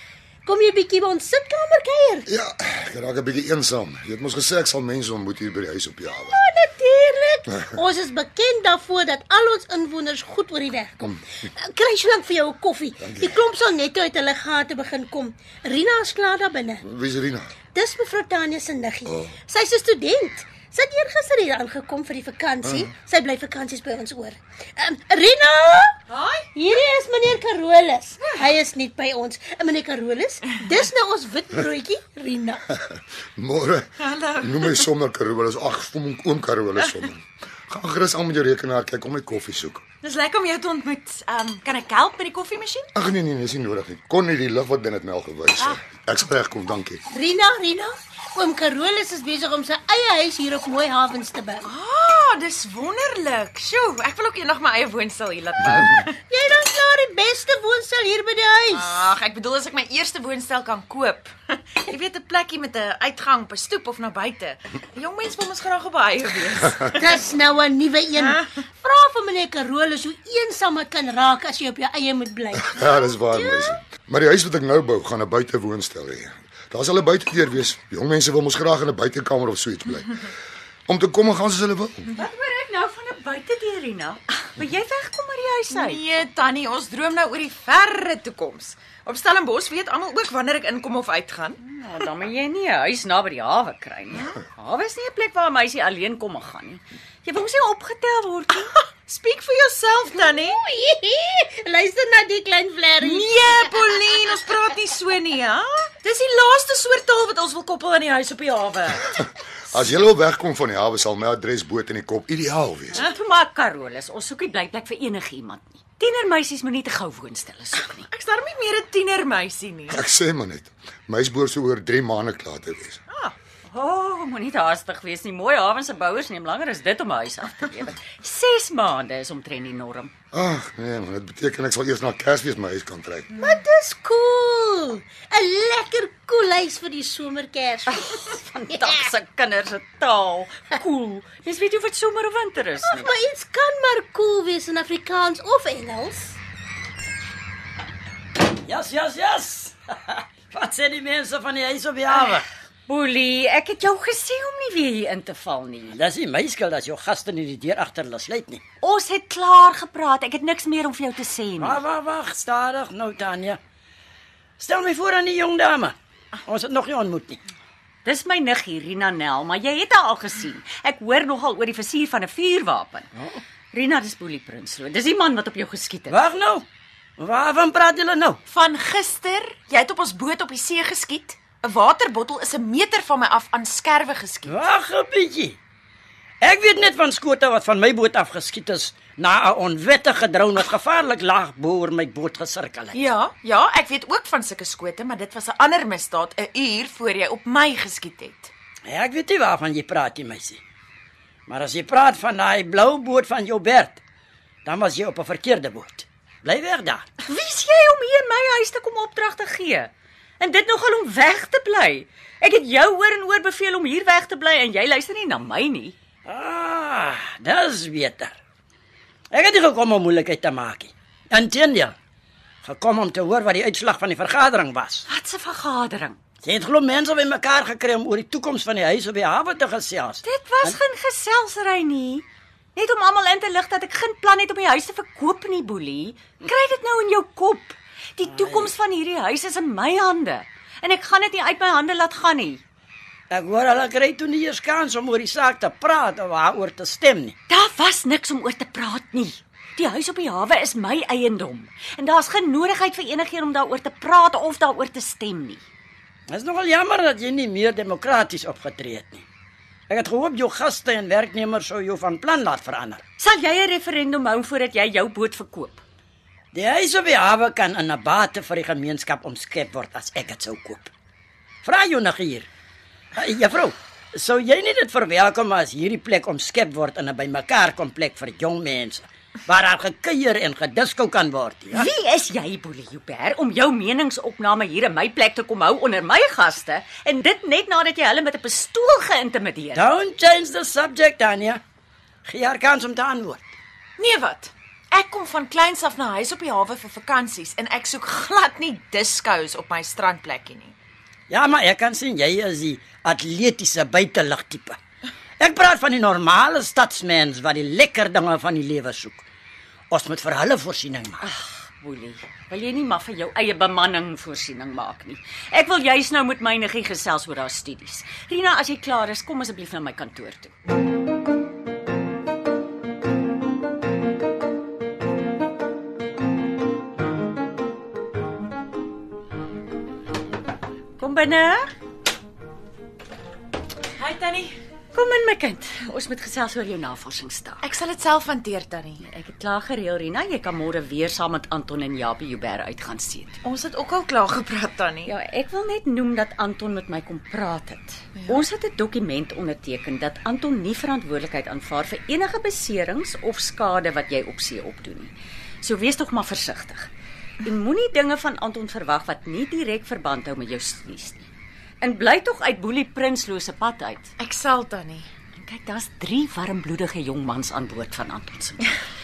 Kom jy bietjie by ons sitkamer kuier? Ja, ek raak 'n bietjie eensaam. Jy het mos gesê ek sal mense ontmoet hier by die huis op die hawe. Ja, natuurlik. Ons is bekend daarvoor dat al ons inwoners goed oor die weg kom. Kry so lank vir jou 'n koffie. Die klomp sal net uit hulle gate begin kom. Rina is klaar daar binne. Wie is Rina? Dis mevrou Tanya se niggie. Sy's 'n student. Sy het eergister hier aangekom vir die vakansie. Sy bly vakansies by ons oor. Um, Rina! Haai. Hierdie is meneer Carolus. Hy is nie by ons. En meneer Carolus, dis nou ons witbroodjie, Rina. Môre. Hallo. Noem my sommer Carolus. Ag, kom oom Carolus sommer. Gaan gerus aan met jou rekenaar kyk om my koffie soek. Dis lekker om jou te ontmoet. Ehm um, kan ek help met die koffiemasjien? Ag nee nee, nee, is nie nodig nie. Kon nie die lig wat binne het my al gewys het. Ek sal regkom, dankie. Rina, Rina, oom Carolus is besig om sy eie huis hier op Mooi Havens te bou. Ah, dis wonderlik. Sjoe, ek wil ook eendag my eie woonstel hier laat bou. Jy dan klaar die beste woonstel hier by die huis. Ag, ek bedoel as ek my eerste woonstel kan koop. Jy weet 'n plekkie met 'n uitgang op 'n stoep of na buite. Die Jong mense wil mos graag op 'n eie wees. Dis nou 'n nuwe een. Vra vir meneer Carolus hoe eensaam het kan raak as jy op jou eie moet bly. Ja, dis waar mens. Maar die huis wat ek nou bou, gaan 'n buitewoonstel hê. Daar's al 'n buitedeur wees. Jong mense wil mos graag in 'n buitekamer of so iets bly. Om te kom en gaan soos hulle wil. Wat hoor ek nou van 'n buitedeur, Rina? Wil jy wegkom uit die huis uit? Nee, Tannie, ons droom nou oor die verre toekoms. Op Stellenbosch weet almal ook wanneer ek inkom of uitgaan. Ja, dan moet jy nie 'n huis naby die hawe kry nie. Hawe is nie 'n plek waar 'n meisie alleen kom en gaan nie. Jy wil mos nie opgetel word nie. Speak vir jouself, Tannie. Luister na die klein vlerrie. Nee, Pauline, ons praat nie so nie, hè? Dis die laaste soort taal wat ons wil koppel aan die huis op die hawe. As jy wil wegkom van die hawe sal my adres boot in die kop ideaal wees. Toe maar Carolus, ons soek nie blyplek vir enige iemand nie. Tienermeisies moenie te gou woonstelle soek nie. Ek's darm nie meer 'n tienermeisie nie. Ek sê maar net, my spoor sou oor 3 maande klaar te wees. O, oh, moenie te haastig wees nie. Mooi hawens se bouers neem langer as dit om 'n huis af te lewer. 6 maande is omtrent die norm. Ag nee, man, dit beteken ek sal eers na Kersfees my huis kan trek. Maar dis cool. 'n Lekker koel huis vir die somerkers. Dag se kinders se taal. Cool. Jy weet jy wat somer of winter is nie. Ja, Maar iets kan maar cool wees in Afrikaans of Engels. Jas, jas, jas. Wat sê die mense van die huis op die hawe? Boelie, ek het jou gesê om nie weer hier in te val nie. Dis nie my skuld as jou gaste nie die deur agter laat sluit nie. Ons het klaar gepraat. Ek het niks meer om vir jou te sê nie. Wag, wag, wag, stadig nou Tanya. Stel my voor aan die jong dame. Ons het nog nie ontmoet nie. Dis my niggie Rina Nel, maar jy het haar al gesien. Ek hoor nogal oor die versier van 'n vuurwapen. Rina dis Boelie Prinsloo. Dis die man wat op jou geskiet het. Wag nou. Waarvan praat julle nou? Van gister, jy het op ons boot op die see geskiet. 'n Waterbottel is 'n meter van my af aan skerwe geskiet. Wag 'n bietjie. Ek weet net van skote wat van my boot af geskiet is na 'n onwettige drone wat gevaarlik laag bo oor my boot gesirkel het. Ja, ja, ek weet ook van sulke skote, maar dit was 'n ander misdaad 'n uur voor jy op my geskiet het. Ja, Ek weet nie waarvan jy praat nie, meisie. Maar as jy praat van daai blou boot van jou Bert, dan was jy op 'n verkeerde boot. Bly weg daar. Wie's jy om hier in my huis te kom opdrag te gee? En dit nogal om weg te bly. Ek het jou oor en oor beveel om hier weg te bly en jy luister nie na my nie. Ah, dis beter. Ek het nie gekom om moeilikheid te maak nie. Inteendeel, gekom om te hoor wat die uitslag van die vergadering was. Wat 'n vergadering. Jy het glo mense bymekaar gekry om oor die toekoms van die huis op die hawe te gesels. Dit was geen geselsry nie. Net om almal in te lig dat ek geen plan het om die huis te verkoop nie, Boelie. Kry dit nou in jou kop. Die toekoms van hierdie huis is in my hande en ek gaan dit nie uit my hande laat gaan nie. Ek hoor hulle kry toe nie eers kans om oor die saak te praat of daaroor te stem nie. Daar was niks om oor te praat nie. Die huis op die hawe is my eiendom en daar's geen nodigheid vir enigiemand om daaroor te praat of daaroor te stem nie. Dit is nogal jammer dat jy nie meer demokraties opgetree het nie. Ek het gehoop jou gaste en werknemers sou jou van plan laat verander. Sal jy 'n referendum hou voordat jy jou boot verkoop? Die huis op die hawe kan in 'n bate vir die gemeenskap omskep word as ek dit sou koop. Vra jou nog hier. Eh, Juffrou, sou jy nie dit verwelkom as hierdie plek omskep word in 'n bymekaar kom plek vir jong mense waar daar gekuier en gediskou kan word? Ja? Wie is jy, Boelie Joubert, om jou meningsopname hier in my plek te kom hou onder my gaste en dit net nadat jy hulle met 'n pistool geïntimideer? Ja. Don't change the subject, Tanya. Gee haar kans om te antwoord. Nee wat? Ek kom van kleins af na huis op die hawe vir vakansies en ek soek glad nie diskous op my strandplekkie nie. Ja, maar ek kan sien jy is die atletiese buitelug tipe. Ek praat van die normale stadsmens wat die lekker dinge van die lewe soek. Ons moet vir hulle voorsiening maak. Boelie, wil jy nie maar vir jou eie bemanning voorsiening maak nie. Ek wil juis nou met my niggie gesels oor haar studies. Rina, as jy klaar is, kom asseblief na my kantoor toe. Kom binne. Hi Tannie. Kom in my kind. Ons moet gesels oor jou navorsingsdag. Ek sal dit self hanteer Tannie. Ek het klaar gereël, Rina. Jy kan môre weer saam met Anton en Japie Jubber uitgaan seet. Ons het ook al klaar gepraat Tannie. Ja, ek wil net noem dat Anton met my kom praat het. Ja. Ons het 'n dokument onderteken dat Anton nie verantwoordelikheid aanvaar vir enige beserings of skade wat jy op see opdoen nie. So wees tog maar versigtig. En moenie dinge van Anton verwag wat nie direk verband hou met jou studies nie. En bly tog uit Boelie Prinsloo se pad uit. Ek sal Tannie. En kyk, daar's drie warmbloedige jong mans aan boord van Anton se boot.